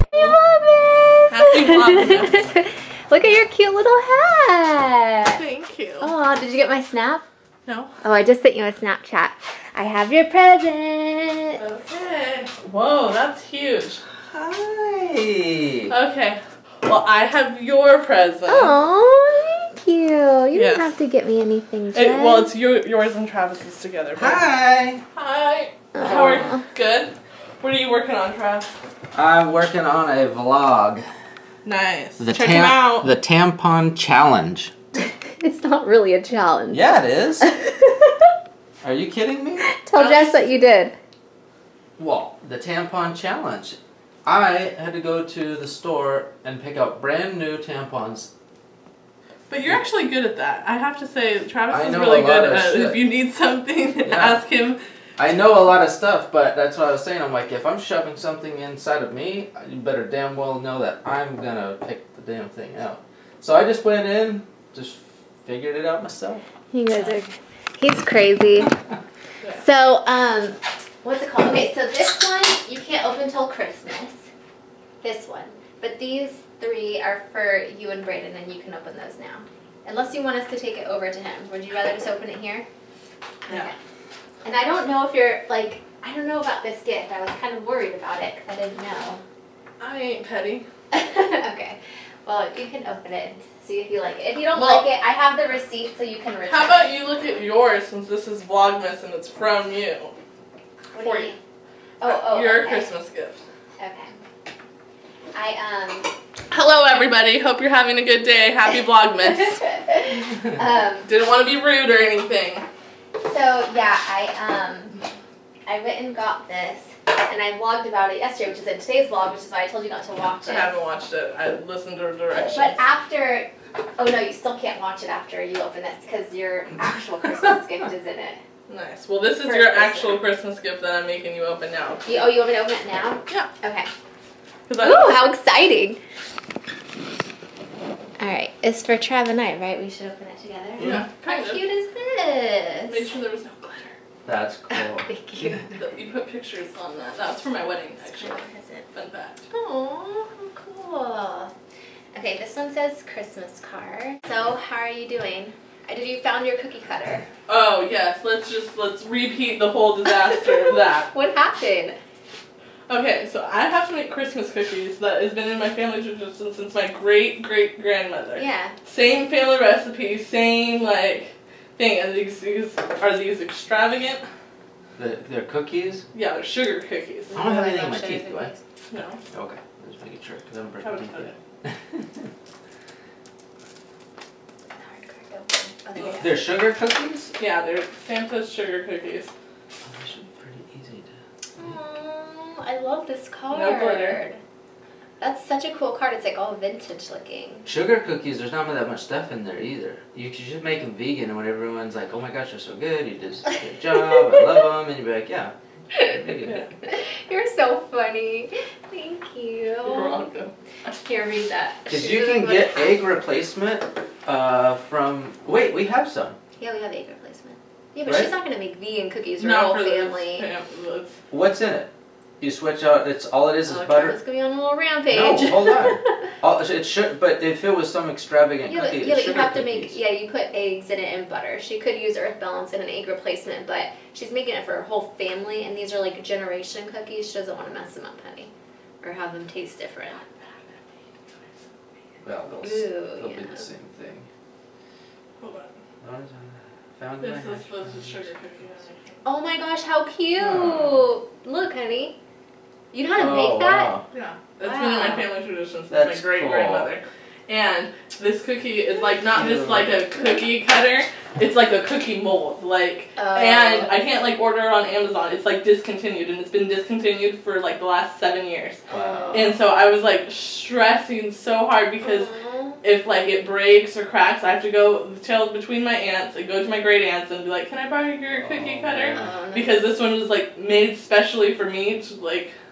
Happy Vlogmas. Look at your cute little hat. Thank you. Oh, did you get my snap? No. Oh, I just sent you a Snapchat. I have your present. Okay. Whoa, that's huge. Hi. Okay. Well, I have your present. Oh, thank you. You Yes. didn't have to get me anything, It, well, it's your, yours and Travis's together. but- Hi. Hi. How are you? Good. What are you working on, Trav? I'm working on a vlog. Nice. The Check tam- him out. the tampon challenge. It's not really a challenge. Yeah, it is. Are you kidding me? Tell Jess what you did. Well, the tampon challenge. I had to go to the store and pick up brand new tampons. But you're actually good at that. I have to say, Travis is really good at shit. If you need something, Yeah. ask him. I know a lot of stuff, but that's what I was saying. I'm like, if I'm shoving something inside of me, you better damn well know that I'm gonna pick the damn thing out. So I just went in, just figured it out myself. You guys are. He's crazy. So, um, what's it called? Okay, so this one you can't open till Christmas. This one, but these three are for you and Brayden, and you can open those now. Unless you want us to take it over to him. Would you rather just open it here? Yeah. Okay. And I don't know if you're like. I don't know about this gift. I was kind of worried about it because I didn't know. I ain't petty. okay. Well, you can open it and see if you like it. If you don't Well- like it, I have the receipt so you can return. It. How about you look at yours since this is Vlogmas and it's from you? What for do you? Oh, oh, Your okay. Christmas gift. Okay. I um. Hello, everybody. Hope you're having a good day. Happy Vlogmas. um. Didn't want to be rude or anything. So yeah, I um. I went and got this, and I vlogged about it yesterday, which is in today's vlog, which is why I told you not to watch it. I haven't watched it. I listened to directions. But after, oh no, you still can't watch it after you open this because your actual Christmas gift is in it. nice. Well, this is For your Christmas. actual Christmas gift that I'm making you open now. You, oh, you want me to open it now? Yeah. Okay. 'Cause I- Ooh, how exciting! All right, it's for Trav and I, right? We should open it together. Yeah, How of. cute is this? Made sure there was no glitter. That's cool. Thank you. You put pictures on that. That's for my wedding, actually. present. Fun fact. Oh, cool. Okay, this one says Christmas card. So, how are you doing? Uh, Did you found your cookie cutter? Oh yes, let's just let's repeat the whole disaster of that. What happened? Okay, so I have to make Christmas cookies. That has been in my family tradition since my great great grandmother. Yeah. Same family recipe, same like thing. And these, these are these extravagant. The, they're cookies? Yeah, they're sugar cookies. I don't have anything in my Sugar teeth, do I? No. Okay, just making sure because I haven't How brushed my would teeth you yet. Hard card to open. Oh, there you go. they're sugar cookies? Yeah, they're Santa's sugar cookies. Oh, they should be pretty easy to. Aw, I love this card. No glitter. That's such a cool card. It's like all vintage looking. Sugar cookies, there's not that much stuff in there either. You should just make them vegan, and when everyone's like, "Oh my gosh, they're so good," you just did a good job, I love them, and you'd be like, "Yeah." pretty. You're so funny. Thank you. You're welcome. Here, read that. Because you can wanted- get egg replacement uh, from. Wait, we have some. Yeah, we have egg replacement. Yeah, but Right? she's not gonna make vegan cookies for her whole for family. this- What's in it? You switch out. It's all it is is Oh, butter. It's gonna be on a little rampage. No, hold on. All, it should, but if it was some extravagant Yeah, but, cookie, yeah, it's but you have to cookies. make yeah. You put eggs in it and butter. She could use Earth Balance and an egg replacement, but she's making it for her whole family, and these are like generation cookies. She doesn't want to mess them up, honey, or have them taste different. Well, they'll, Ooh, they'll be the same thing. Hold on. What is it? Found my This is hash this sugar cookie. Oh my gosh, how hmm. cute! Oh. Look, honey, you know how to Oh, make that? wow. Yeah, that's been in my family tradition since That's my great grandmother. And this cookie is like not just like a cookie cutter; it's like a cookie mold. Like, Oh. and I can't like order it on Amazon. It's like discontinued, and it's been discontinued for like the last seven years. Wow. And so I was like stressing so hard because Aw. if like it breaks or cracks, I have to go tell between my aunts and go to my great aunts and be like, "Can I borrow your cookie Oh, cutter?" man. Oh, no. Because this one was like made specially for me to like